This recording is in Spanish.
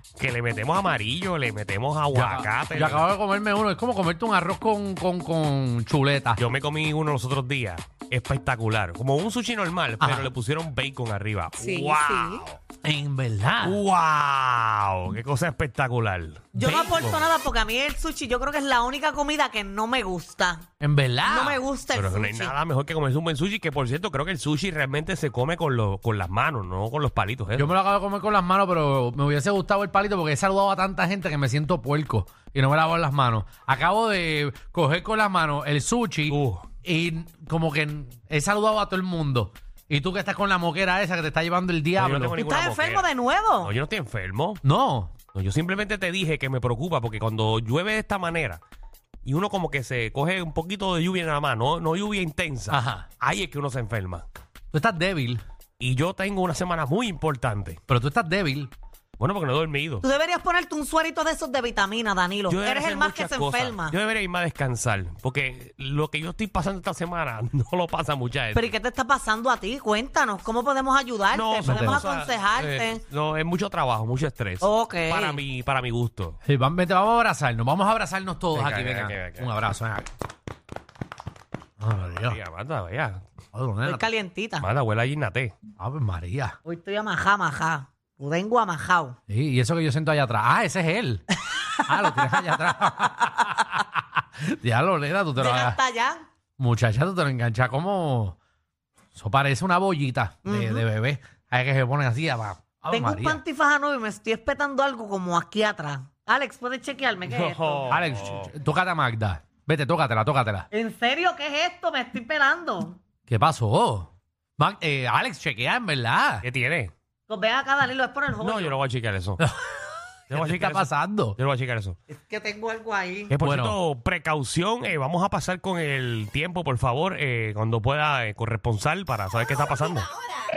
Que le metemos amarillo, le metemos aguacate. Yo acabo de comerme uno. Es como comerte un arroz con, con, con chuleta. Yo me comí uno los otros días. Espectacular. Como un sushi normal, Ajá. pero le pusieron bacon arriba. Sí, ¡Wow! En verdad. ¡Wow! ¡Qué cosa espectacular! Yo no Bacon. aporto nada porque a mí el sushi yo creo que es la única comida que no me gusta. En verdad. no me gusta el Pero no hay sushi. nada mejor que comerse un buen sushi, que por cierto, creo que el sushi realmente se come con, lo- con las manos, no con los palitos. ¿eh? Yo me lo acabo de comer con las manos, pero me hubiese gustado el palito porque he saludado a tanta gente que me siento puerco y no me lavo las manos. Acabo de coger con las manos el sushi Uh. y como que he saludado a todo el mundo. Y tú que estás con la moquera esa que te está llevando el No, yo no diablo. tengo ¿Tú ninguna estás moquera. enfermo de nuevo? No, yo no estoy enfermo. No. No, yo simplemente te dije que me preocupa porque cuando llueve de esta manera y uno como que se coge un poquito de lluvia nada más, no, no lluvia intensa, Ajá. ahí es que uno se enferma. Tú estás débil, Y yo tengo una semana muy importante. pero tú estás débil. Bueno, porque no he dormido. Tú deberías ponerte un suerito de esos de vitamina, Danilo. Yo debería Eres hacer el más que muchas se cosas. enferma. Yo debería irme a descansar porque lo que yo estoy pasando esta semana no lo pasa mucha gente. Pero ¿y qué te está pasando a ti? Cuéntanos, ¿cómo podemos ayudarte? son ¿Podemos cosas, aconsejarte? eh, no, es mucho trabajo, mucho estrés. Ok. Para mi, para mi gusto. Sí, vam- vente, vamos a abrazarnos. Vamos a abrazarnos todos Venga, aquí. venga, Venga, venga, venga. un abrazo. venga. Ay, Dios. Mira, manda, vaya. Ay, nena. Estoy calientita. Manda, huele a ginate. Ave María. Hoy estoy amajá, amajá. Tengo amajado. Sí, y eso que yo siento allá atrás. Ah, ese es él. Ah, lo tienes allá atrás. ya lo nena, tú te lo Llega hagas. hasta allá. Muchacha, tú te lo enganchas como. Eso parece una bollita de, de bebé. Hay que se ponen así abajo. Ave Tengo un María. pantifajano y me estoy espetando algo como aquí atrás. Alex, ¿puedes chequearme qué es esto? Alex, ch- ch- tócate a Magda. Vete, tócatela, tócatela. ¿En serio qué es esto? Me estoy pelando. ¿Qué pasó? Mag- eh, Alex, chequea, en verdad. ¿Qué tiene? Pues ve acá, Danilo, es por el joven. No, yo no voy a chequear eso. Yo no voy a ¿Qué chequear está eso. pasando? Yo no voy a checar eso. Es que tengo algo ahí. Que por Bueno. cierto, precaución, eh, vamos a pasar con el tiempo, por favor, eh, cuando pueda eh, corresponsal para saber qué está pasando.